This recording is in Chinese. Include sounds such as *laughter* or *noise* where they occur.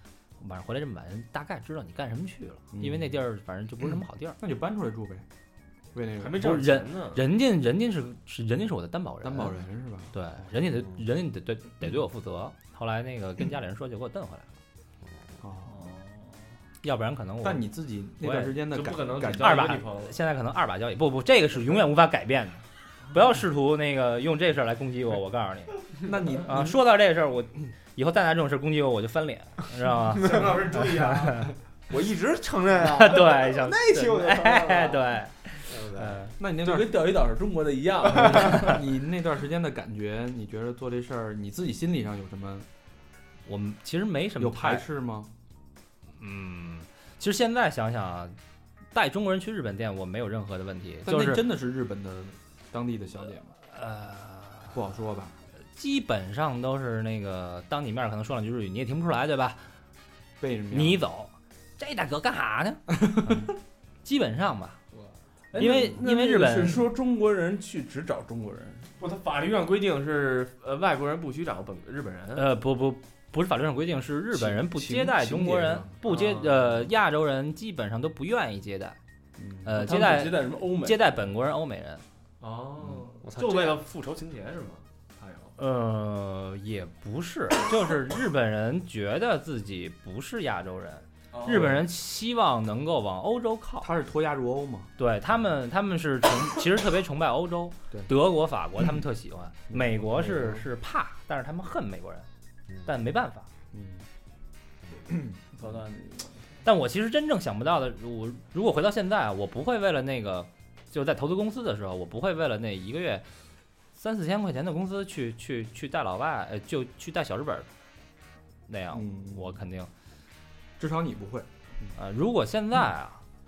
晚上回来这么晚，人大概知道你干什么去了，嗯因为那地儿反正就不是什么好地儿。那就搬出来住呗，为那还个没挣着钱呢。人家人家是是人家是我的担保人，担保人是吧？对，人家得嗯人家得对得对我 *laughs* 负责。后来那个跟家里人说，就给我蹬回来了，哦，要不然可能我但你自己那段时间的就不可能感感只觉交一个二百女朋友， *laughs* 现在可能二把交椅，不不，这个是永远无法改变的。不要试图那个用这事儿来攻击我，我告诉你那你啊！说到这事儿，我以后再拿这种事儿攻击我，我就翻脸，你知道吗？向老师注意啊！ *laughs* 我一直承认啊， *laughs* 对，想那期我就承哎，认了。 *laughs* 对，对不对嗯，那你那就段跟钓鱼岛是中国的一样，你 *laughs* 那段时间的感觉，你觉得做这事儿你自己心理上有什么我们其实没什么有排太，斥吗？嗯，其实现在想想啊，带中国人去日本店，我没有任何的问题，但就那是真的是日本的当地的小姐吗？呃，不好说吧，基本上都是那个当你面儿可能说两句日语，你也听不出来，对吧？为什么呀？你一哎走，这大哥干啥 *laughs* 呢？嗯基本上吧，哎因为那因为那日个本是说中国人去只找中国人，不，他法律上规定是呃外国人不许找本日本人。呃，不不，不是法律上规定，是日本人不接待中国人情情节上，不接啊呃亚洲人基本上都不愿意接待，嗯呃他接待们只接待什么欧美？接待本国人、欧美人，嗯哦，我操就这为了复仇情节是吗？还有，呃也不 *laughs* 是，就是日本人觉得自己不是亚洲人，哦日本人希望能够往欧洲靠，他是脱亚入欧吗？对他们他们是崇，其实特别崇拜欧洲对，德国、法国他们特喜欢，美国美是国是怕，但是他们恨美国人，但没办法。嗯，操蛋，但我其实真正想不到的，我如果回到现在啊，我不会为了那个，就是在投资公司的时候，我不会为了那一个月三四千块钱的工资去去去带老外，呃，就去带小日本儿那样，嗯我肯定至少你不会。呃，如果现在啊，